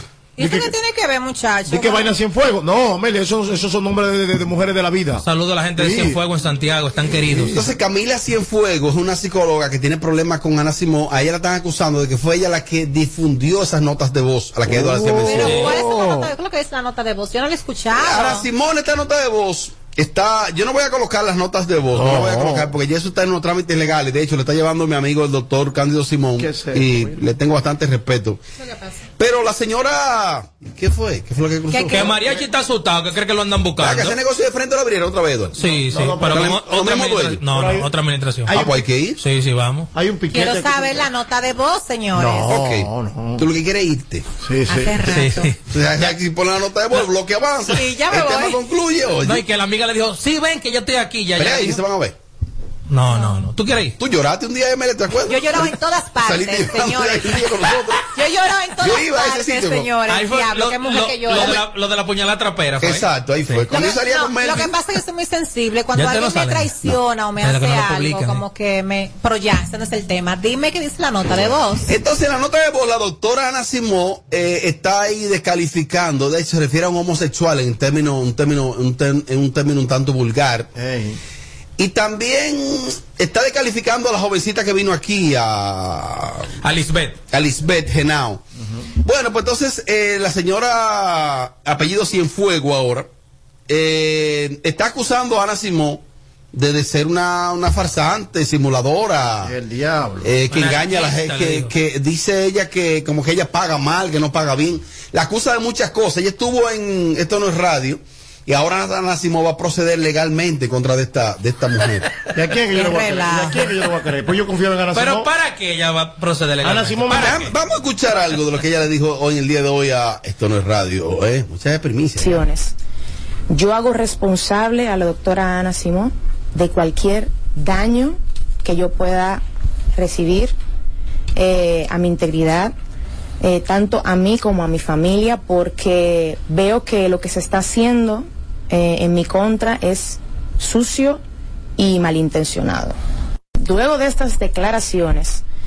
¿Y eso ¿De qué tiene que ver, muchacho? ¿De qué vaina en fuego? No, Amelia, esos, esos son nombres de, de- de mujeres de la vida. Saludo a la gente de Sí. Cienfuegos en Santiago, están queridos. Entonces Camila Cienfuegos es una psicóloga que tiene problemas con Ana Simón. A ella la están acusando de que fue ella la que difundió esas notas de voz a la que Eduardo hacía mención. Pero, ¿cuál es la nota? De voz. Yo no la he escuchado. Ahora Simón, esta nota de voz está, yo no voy a colocar las notas de voz, no, la voy a colocar porque ya eso está en unos trámites legales. De hecho, le está llevando mi amigo el doctor Cándido Simón ¿Qué es eso, y le tengo bastante respeto. Pero la señora, ¿qué fue? ¿Qué fue lo que cruzó? Que Mariachi está asustado, que cree que lo andan Ah, que buscando. ese negocio de frente lo abrieron otra vez, Eduardo. Sí, sí, No, no, pero con otra administración. No, no, otra administración. Ah, pues hay que ir. Sí, sí, vamos. Hay un piquete. Quiero que- saber la nota de voz, señores. No. Tú lo que quieres es irte. Sí, sí. Hace rato. Sí, sí. O sea, si pones la nota de voz, el bloque avanza. Sí, ya me el voy. tema concluye. No, y que la amiga le dijo, sí, ven que yo estoy aquí, ya, Pero ya. ahí se van a ver. No, no, no. ¿Tú quieres ir? ¿Tú lloraste un día, Emily, te acuerdas? Yo lloraba en todas partes, señores. Yo lloraba en todas Yo iba a ese partes, sitio, señores. Ahí fue Diablo, lo, qué mujer lo- que lo llora. de la, lo de la puñalada trapera. Fue. Exacto, ahí fue. Lo Cuando que, yo salía no, con lo que pasa es que yo soy muy sensible. Cuando alguien lo me traiciona o me hace no lo algo, como que me. Pero ya, ese no es el tema. Dime qué dice la nota de voz. Entonces, en la nota de voz, la doctora Ana Simó eh, está ahí descalificando, de hecho, se refiere a un homosexual en término, un término, un ter- en un término un tanto vulgar. Y también está descalificando a la jovencita que vino aquí, a, A Lisbeth. a Lisbeth Genao. Bueno, pues entonces eh, la señora apellido Cienfuego ahora eh, está acusando a Ana Simó de, de ser una, una farsante, simuladora. El diablo. Eh, que Una engaña a la gente, que, que dice ella que como que ella paga mal, que no paga bien. La acusa de muchas cosas. Ella estuvo en, esto no es radio, y ahora Ana Simó va a proceder legalmente contra de esta, de esta mujer. ¿Y a quién que yo lo voy a creer? ¿Y a quién que yo lo voy a creer? Pues yo confío en Ana Pero Simón. ¿para qué ella va a proceder legalmente? Ana Simón, ¿Para Vam- Vamos a escuchar algo de lo que ella le dijo hoy en el día de hoy a esto no es radio, eh. Muchas primicias. acciones. Yo hago responsable a la doctora Ana Simón de cualquier daño que yo pueda recibir eh, a mi integridad, eh, tanto a mí como a mi familia, porque veo que lo que se está haciendo eh, en mi contra es sucio y malintencionado. Luego de estas declaraciones,